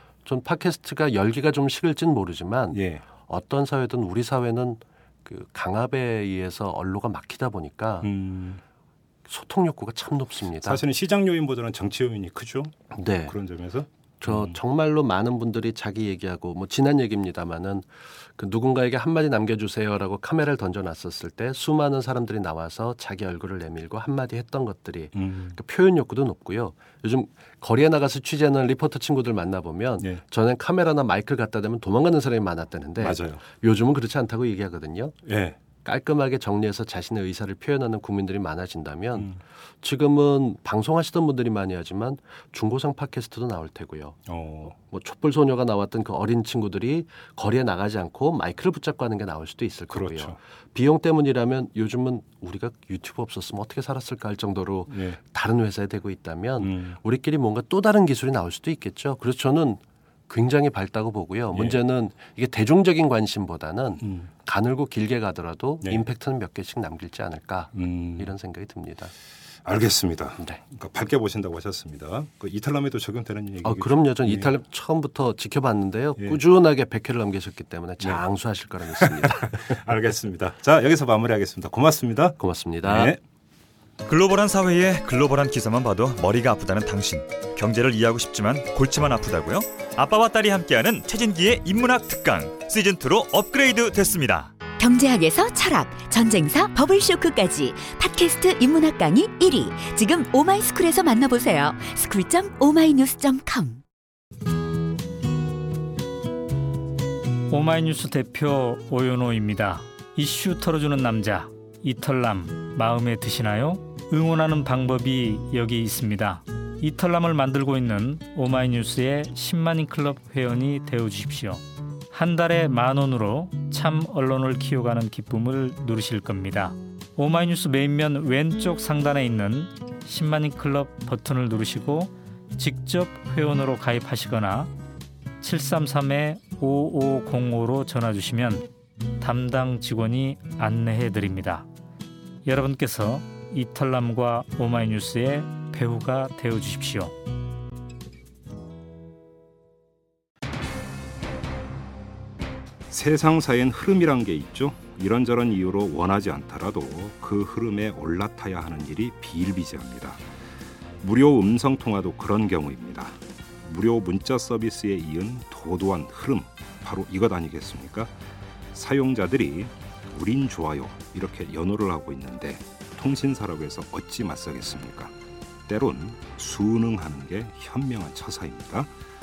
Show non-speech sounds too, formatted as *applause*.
전 팟캐스트가 열기가 좀 식을진 모르지만 예. 어떤 사회든 우리 사회는 그 강압에 의해서 언로가 막히다 보니까 음. 소통 욕구가 참 높습니다. 사실은 시장 요인보다는 정치 요인이 크죠. 네. 그런 점에서. 저 음. 정말로 많은 분들이 자기 얘기하고 뭐 지난 얘기입니다마는 그 누군가에게 한마디 남겨주세요라고 카메라를 던져놨었을 때 수많은 사람들이 나와서 자기 얼굴을 내밀고 한마디 했던 것들이 음. 그 표현 욕구도 높고요. 요즘 거리에 나가서 취재하는 리포터 친구들 만나보면 예. 전엔 카메라나 마이크를 갖다 대면 도망가는 사람이 많았다는데 맞아요. 요즘은 그렇지 않다고 얘기하거든요. 예. 깔끔하게 정리해서 자신의 의사를 표현하는 국민들이 많아진다면 음. 지금은 방송하시던 분들이 많이 하지만 중고상 팟캐스트도 나올 테고요. 어. 뭐 촛불 소녀가 나왔던 그 어린 친구들이 거리에 나가지 않고 마이크를 붙잡고 하는 게 나올 수도 있을 거고요. 그렇죠. 비용 때문이라면 요즘은 우리가 유튜브 없었으면 어떻게 살았을까 할 정도로 예. 다른 회사에 되고 있다면 음. 우리끼리 뭔가 또 다른 기술이 나올 수도 있겠죠. 그래서 저는 굉장히 밝다고 보고요. 예. 문제는 이게 대중적인 관심보다는 음. 가늘고 길게 가더라도 네. 임팩트는 몇 개씩 남길지 않을까 음. 이런 생각이 듭니다. 알겠습니다. 네. 그러니까 밝게 보신다고 하셨습니다. 그 이탈남에도 적용되는 얘기. 아, 그럼요. 전 예. 이탈 처음부터 지켜봤는데요. 예. 꾸준하게 100회를 넘기셨기 때문에 장수하실 거라 믿습니다. *laughs* 알겠습니다. 자 여기서 마무리하겠습니다. 고맙습니다. 고맙습니다. 네. 글로벌한 사회에 글로벌한 기사만 봐도 머리가 아프다는 당신. 경제를 이해하고 싶지만 골치만 아프다고요? 아빠와 딸이 함께하는 최진기의 인문학 특강 시즌 2로 업그레이드 됐습니다. 경제학에서 철학, 전쟁사, 버블쇼크까지 팟캐스트 인문학 강의 1위. 지금 오마이스쿨에서 만나보세요. school.oma이뉴스.com 오마이뉴스 대표 오연호입니다. 이슈 털어주는 남자 이털남 마음에 드시나요? 응원하는 방법이 여기 있습니다. 이털남을 만들고 있는 오마이뉴스의 10만인 클럽 회원이 되어 주십시오. 한 달에 만 원으로 참 언론을 키워가는 기쁨을 누리실 겁니다. 오마이뉴스 메인면 왼쪽 상단에 있는 10만인 클럽 버튼을 누르시고 직접 회원으로 가입하시거나 733-5505로 전화 주시면 담당 직원이 안내해 드립니다. 여러분께서 이털남과 오마이뉴스의 배우가 되어 주십시오. 세상사엔 흐름이란 게 있죠. 이런저런 이유로 원하지 않더라도 그 흐름에 올라타야 하는 일이 비일비재합니다. 무료 음성 통화도 그런 경우입니다. 무료 문자 서비스에 이은 도도한 흐름 바로 이것 아니겠습니까? 사용자들이 우린 좋아요 이렇게 연호를 하고 있는데 통신사라고 해서 어찌 맞서겠습니까? 때론 순응하는 게 현명한 처사입니다.